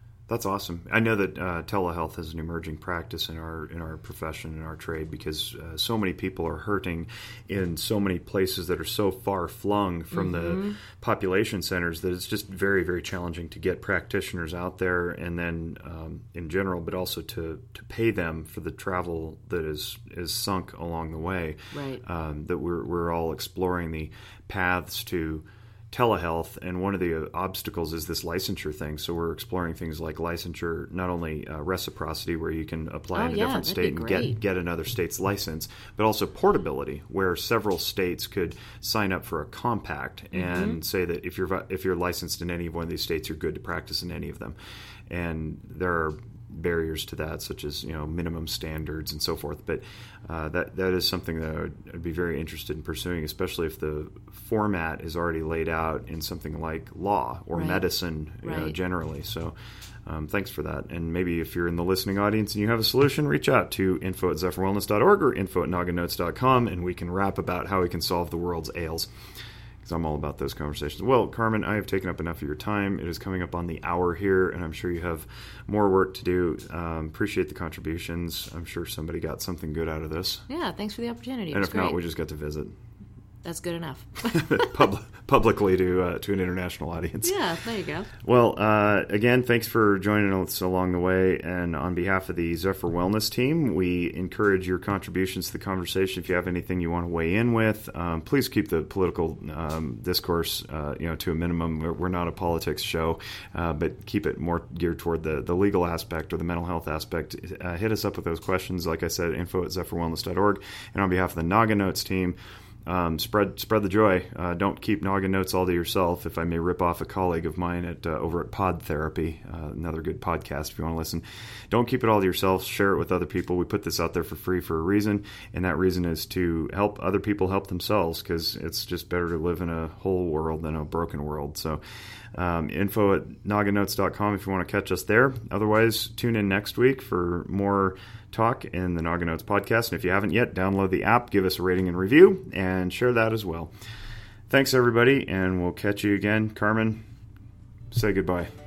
That's awesome. I know that uh, telehealth is an emerging practice in our in our profession in our trade because uh, so many people are hurting in so many places that are so far flung from mm-hmm. the population centers that it's just very very challenging to get practitioners out there and then um, in general, but also to to pay them for the travel that is is sunk along the way. Right. Um, that we're we're all exploring the paths to telehealth, and one of the obstacles is this licensure thing. So we're exploring things like licensure, not only uh, reciprocity, where you can apply oh, in a yeah, different state and get get another state's license, but also portability, where several states could sign up for a compact mm-hmm. and say that if you're if you're licensed in any one of these states, you're good to practice in any of them. And there are barriers to that, such as you know minimum standards and so forth. But uh, that that is something that I would I'd be very interested in pursuing, especially if the format is already laid out in something like law or right. medicine right. know, generally. So. Um, thanks for that. And maybe if you're in the listening audience and you have a solution, reach out to info at zephyrwellness.org or info at nogginnotes.com and we can rap about how we can solve the world's ails because I'm all about those conversations. Well, Carmen, I have taken up enough of your time. It is coming up on the hour here, and I'm sure you have more work to do. Um, appreciate the contributions. I'm sure somebody got something good out of this. Yeah, thanks for the opportunity. And if great. not, we just got to visit that's good enough. Pub- publicly to uh, to an international audience. Yeah, there you go. Well, uh, again, thanks for joining us along the way. And on behalf of the Zephyr Wellness team, we encourage your contributions to the conversation. If you have anything you want to weigh in with, um, please keep the political um, discourse, uh, you know, to a minimum. We're, we're not a politics show, uh, but keep it more geared toward the, the legal aspect or the mental health aspect. Uh, hit us up with those questions. Like I said, info at zephyrwellness.org. And on behalf of the Noggin Notes team. Um, spread spread the joy. Uh, don't keep noggin notes all to yourself. If I may rip off a colleague of mine at uh, over at Pod Therapy, uh, another good podcast if you want to listen. Don't keep it all to yourself. Share it with other people. We put this out there for free for a reason, and that reason is to help other people help themselves because it's just better to live in a whole world than a broken world. So. Um, info at nogginnotes.com if you want to catch us there. Otherwise, tune in next week for more talk in the Noggin Notes podcast. And if you haven't yet, download the app, give us a rating and review, and share that as well. Thanks, everybody, and we'll catch you again. Carmen, say goodbye.